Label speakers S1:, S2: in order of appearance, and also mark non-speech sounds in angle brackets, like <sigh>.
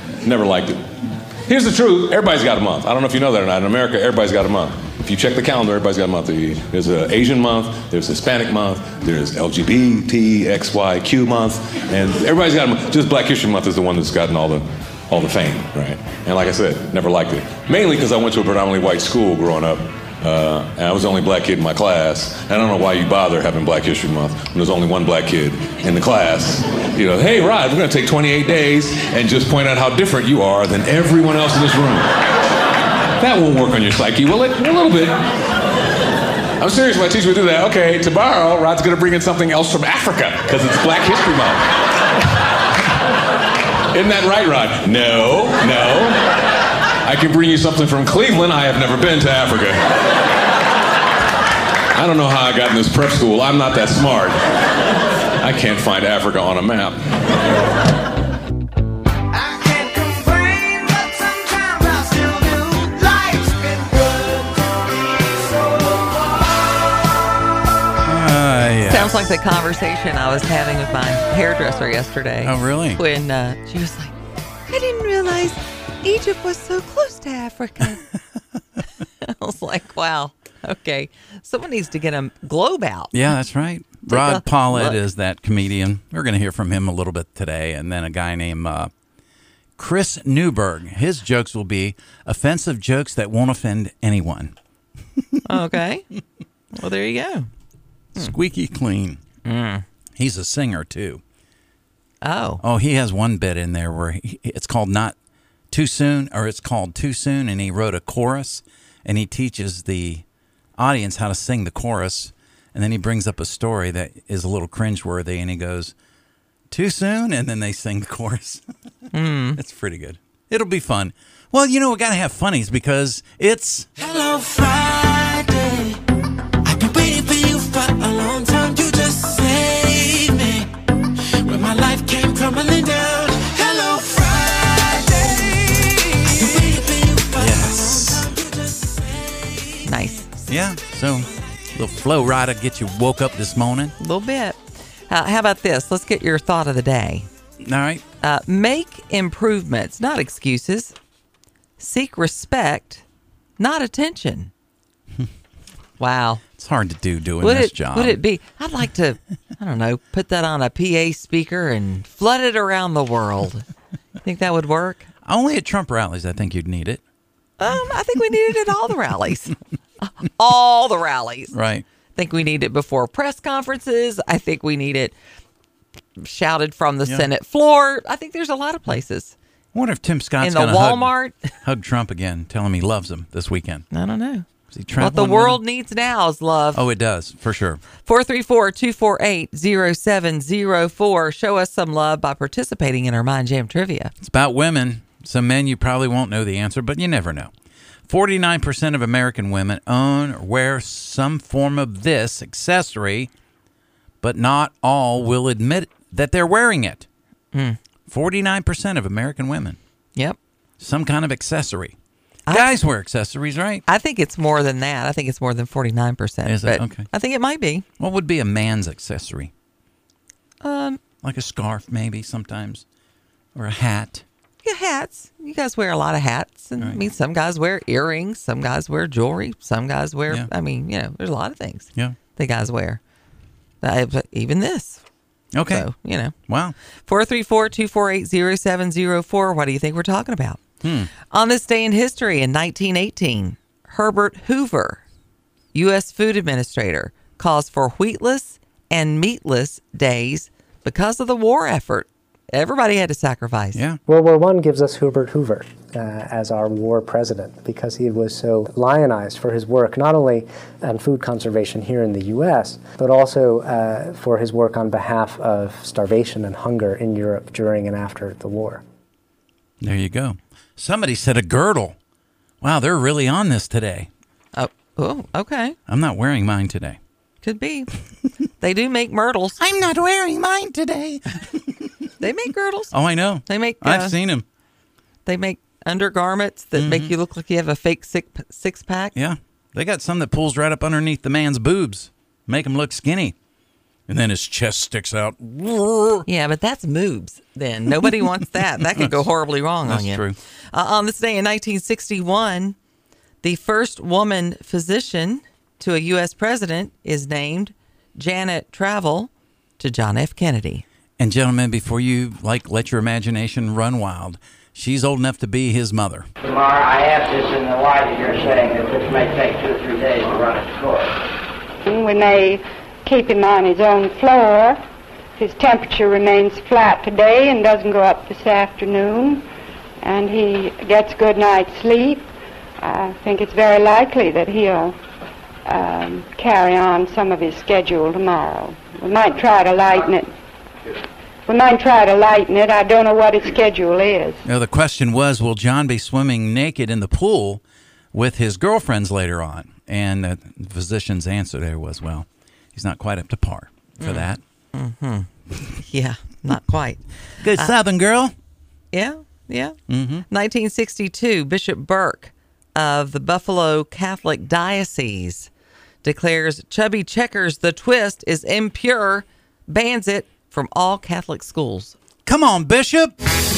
S1: Never liked it. Here's the truth. Everybody's got a month. I don't know if you know that or not. In America, everybody's got a month. If you check the calendar, everybody's got a month. There's an Asian month. There's Hispanic month. There's LGBTXYQ month, and everybody's got a month. Just Black History Month is the one that's gotten all the all the fame, right? And like I said, never liked it. Mainly because I went to a predominantly white school growing up, uh, and I was the only black kid in my class. And I don't know why you bother having Black History Month when there's only one black kid in the class. You know, hey, Rod, we're going to take 28 days and just point out how different you are than everyone else in this room. That won't work on your psyche, will it? A little bit. I'm serious, my teacher would do that. Okay, tomorrow, Rod's going to bring in something else from Africa because it's Black History Month. Isn't that right, Rod? No, no. I can bring you something from Cleveland. I have never been to Africa. I don't know how I got in this prep school. I'm not that smart. I can't find Africa on a map.
S2: I can't complain, but sometimes I still do. Life's been good to me so
S3: Uh,
S4: <laughs> Sounds like the conversation I was having with my hairdresser yesterday.
S3: Oh, really?
S4: When uh, she was like, I didn't realize Egypt was so close to Africa. <laughs> I was like, wow, okay. Someone needs to get a
S3: <laughs>
S4: globe out.
S3: Yeah, that's right.
S4: Take a
S3: Rod Pollitt
S4: look.
S3: is that comedian. We're going to hear from him a little bit today, and then a guy named uh, Chris Newberg. His jokes will be offensive jokes that won't offend anyone.
S4: Okay. well, there you go.
S3: Squeaky clean.
S4: Mm.
S3: He's a singer too.
S4: Oh,
S3: Oh, he has one bit in there where he, it's called not too soon, or it's called too soon, and he wrote a chorus, and he teaches the audience how to sing the chorus, and then he brings up a story that is a little cringeworthy, and he goes too soon, and then they sing the chorus.
S4: <laughs> Hmm.
S3: It's pretty good. It'll be fun. Well, you know we gotta have funnies because it's
S2: Hello Friday. I've been waiting for you for a long time. You just saved me. When my life came crumbling down. Hello Friday. I've been waiting for you for
S3: yes,
S4: nice.
S3: yeah. So, little flow rider get you woke up this morning.
S4: A little bit. Uh, how about this? Let's get your thought of the day.
S3: All right.
S4: Uh, make improvements, not excuses. Seek respect, not attention.
S3: <laughs>
S4: wow.
S3: It's hard to do doing
S4: Would
S3: this
S4: it,
S3: job.
S4: would it be? I'd like to, I don't know, put that on a PA speaker and flood it around the world. You think that would work?
S3: Only at Trump rallies, I think you'd need it.
S4: Um, I think we need it at all the rallies. <laughs> all the rallies.
S3: Right.
S4: I think we need it before press conferences. I think we need it shouted from the Senate floor. I think there's a lot of places.
S3: I wonder if Tim Scott's
S4: In the
S3: gonna hug-
S4: Walmart.
S3: <laughs> Hug, Trump again, tell him he loves him this weekend.
S4: I don't know.
S3: Is he
S4: What the
S3: traveling with
S4: world
S3: him?
S4: needs now is love.
S3: Oh, it does for sure.
S4: 434 248 0704. Show us some love by participating in our Mind Jam trivia.
S3: It's about women. Some men you probably won't know the answer, but you never know. Forty-nine percent of American women own or wear some form of this accessory, but not all will admit that they're wearing it.
S4: Hmm.
S3: Forty-nine percent of American women
S4: Yep.
S3: some kind of accessory. Guys wear accessories, right?
S4: I think it's more than that. I think it's more than 49%.
S3: Is it?
S4: but
S3: Okay.
S4: I think it might be.
S3: What would be a man's accessory? Um, like a scarf, maybe sometimes, or a hat.
S4: Yeah, hats. You guys wear a lot of hats. And I mean, some guys wear earrings, some guys wear jewelry, some guys wear,
S3: Yeah.
S4: I mean, you know, there's a lot of things
S3: Yeah.
S4: that guys wear. Uh, but even this.
S3: Okay.
S4: So, you know.
S3: Wow.
S4: 434 248 0704. What do you think we're talking about? Hmm. On this day in history in 1918, Herbert Hoover, U.S. Food Administrator, calls for wheatless and meatless days because of the war effort. Everybody had to sacrifice.
S3: Yeah.
S5: World War One gives us Herbert Hoover uh, as our war president because he was so lionized for his work, not only on food conservation here in the U.S., but also uh, for his work on behalf of starvation and hunger in Europe during and after the war.
S3: There you go. Somebody said a girdle. Wow, they're really on this today.
S4: Oh, oh okay.
S3: I'm not wearing mine today. <laughs>
S4: Could be. they do make myrtles.
S3: I'm not wearing mine today.
S4: They make girdles.
S3: Oh, I know.
S4: They make, uh,
S3: I've seen them.
S4: They make undergarments that
S3: Mm-hmm.
S4: make you look like you have a fake six, six pack.
S3: Yeah. They got some that pulls right up underneath the man's boobs, make him look skinny. and then his chest sticks out.
S4: Yeah, but that's moobs then. Nobody wants that. That could go horribly wrong
S3: That's
S4: on you.
S3: true.
S4: Uh, on this day in 1961, the first woman physician to a U.S. president is named Janet Travel to John F. Kennedy.
S3: And gentlemen, before you like let your imagination run wild, she's old enough to be his mother.
S6: Lamar, I asked this in the light of your saying that this may take two or three days to run its course.
S7: We may keep him on his own floor. His temperature remains flat today and doesn't go up this afternoon. And he gets good night's sleep. I think it's very likely that he'll um, carry on some of his schedule tomorrow. We might try to lighten it. We might try to lighten it. I don't know what his schedule is.
S3: Now, the question was, will John be swimming naked in the pool with his girlfriends later on? And the physician's answer there was, well, he's not quite up to par for
S4: Mm.
S3: that.
S4: Yeah, not quite.
S3: Good
S4: Uh,
S3: Southern girl.
S4: Yeah, yeah. Mm-hmm. 1962, Bishop Burke of the Buffalo Catholic Diocese declares Chubby Checkers the Twist is impure, bans it from all Catholic schools.
S3: Come on, Bishop.